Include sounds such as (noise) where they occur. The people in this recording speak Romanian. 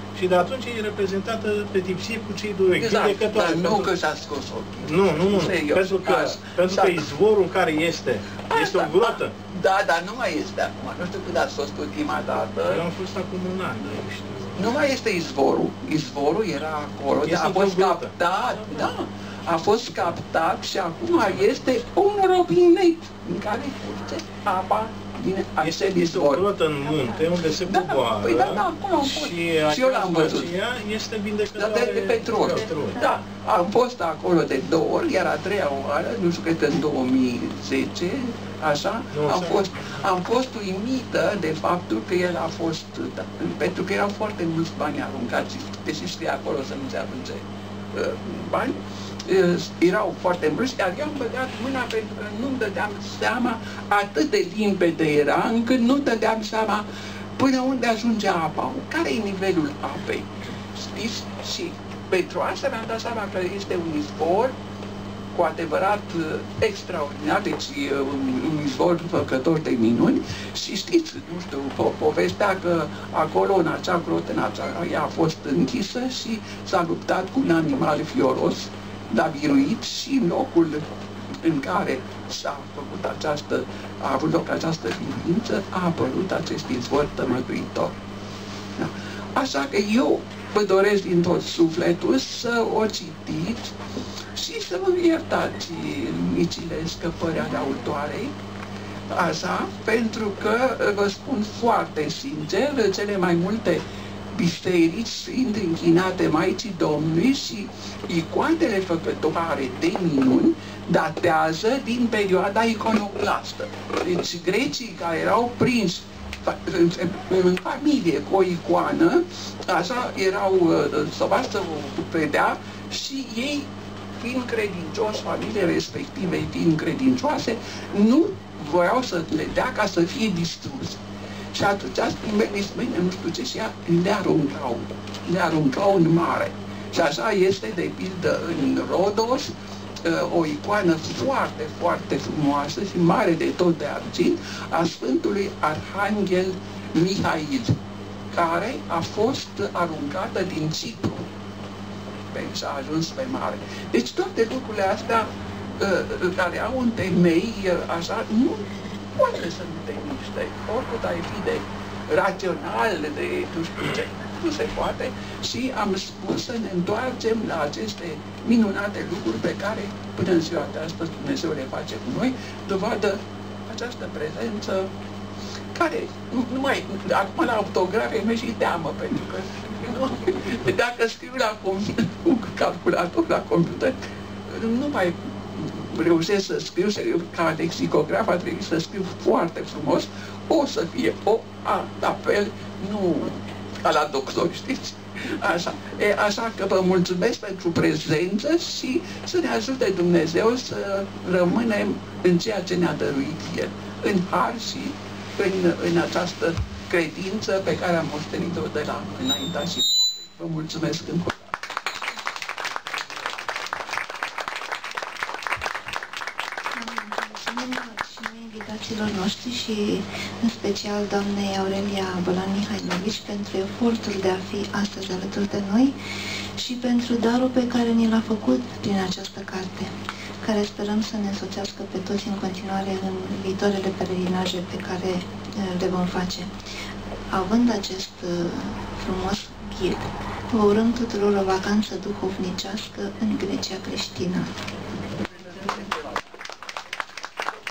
și de atunci e reprezentată pe tipsie cu cei doi ochi, Exact, dar vindecătoare. nu pentru- că și-a scos ochii. nu, nu, nu, Serios, pentru că, asta. pentru că Și-a- izvorul care este, este o Asta, grotă. Da, dar nu mai este acum. Nu știu când ați fost ultima dată. Eu am fost acum un an, dar nu știu. Nu mai este izvorul. Izvorul era acolo, Este dar a într-o fost grotă. captat. Da, a fost captat și acum este un robinet în care curge apa din Este, acel este o izvor. grotă în munte unde se Da, coboară păi da, da, acolo am fost. și, Și eu l-am văzut. aceea este Da, vindecătoare de, de petrol. Da, am fost acolo de două ori, iar a treia oară, nu știu, cred că în 2010, așa, Nu, am așa. fost, am fost uimită de faptul că el a fost, da, pentru că erau foarte mulți bani aruncați, deși scrie acolo să nu se arunce uh, bani, uh, erau foarte mulți, iar eu am băgat mâna pentru că nu-mi dădeam seama, atât de limpede era, încât nu dădeam seama până unde ajunge apa, care e nivelul apei. Știți? Și pentru asta mi-am dat seama că este un izvor cu adevărat uh, extraordinar, deci uh, un, un izvor făcător de minuni și știți, nu știu, po- povestea că acolo, în acea grotă, în acea, ea a fost închisă și s-a luptat cu un animal fioros, l-a biruit și în locul în care s-a făcut această, a avut loc această biruință, a apărut acest izvor tămăduitor. Da. Așa că eu vă doresc din tot sufletul să o citiți și să vă iertați micile scăpări ale autoarei, așa, pentru că vă spun foarte sincer, cele mai multe biserici sunt închinate Maicii Domnului și icoanele făcătoare de minuni datează din perioada iconoclastă. Deci grecii care erau prinși fa- în, în familie cu o icoană, așa erau, uh, să o predea și ei fiind credincioși, familiile respective fiind credincioase, nu voiau să le dea ca să fie distruse. Și atunci, bine, nu știu ce, și ea le aruncau, le aruncau în mare. Și așa este, de pildă, în Rodos, uh, o icoană foarte, foarte frumoasă și mare de tot de argint a Sfântului Arhanghel Mihail, care a fost aruncată din Cipru și a ajuns pe mare. Deci toate lucrurile astea uh, care au un temei, uh, așa, nu poate să nu te miște. Oricât ai fi de rațional, de nu știu ce. nu se poate și am spus să ne întoarcem la aceste minunate lucruri pe care până în ziua de astăzi Dumnezeu le face cu noi, dovadă această prezență care nu mai, acum la autografe mi și teamă, pentru că nu, (laughs) dacă scriu la cu calculator, la computer, nu mai reușesc să scriu, să, ca lexicograf a trebuit să scriu foarte frumos, o să fie o a, apel, nu ca la doctor, (laughs) știți? Așa. E, așa că vă mulțumesc pentru prezență și să ne ajute Dumnezeu să rămânem în ceea ce ne-a dăruit El, în har și în, în această credință pe care am moștenit-o de la înaintașii. Vă mulțumesc încă o invitațiilor noștri și în special doamnei Aurelia Bolan Mihailovici pentru efortul de a fi astăzi alături de noi și pentru darul pe care ni l-a făcut prin această carte, care sperăm să ne însoțească pe toți în continuare în viitoarele pelerinaje pe care eh, le vom face. Având acest eh, frumos ghid, vă urăm tuturor o vacanță duhovnicească în Grecia creștină.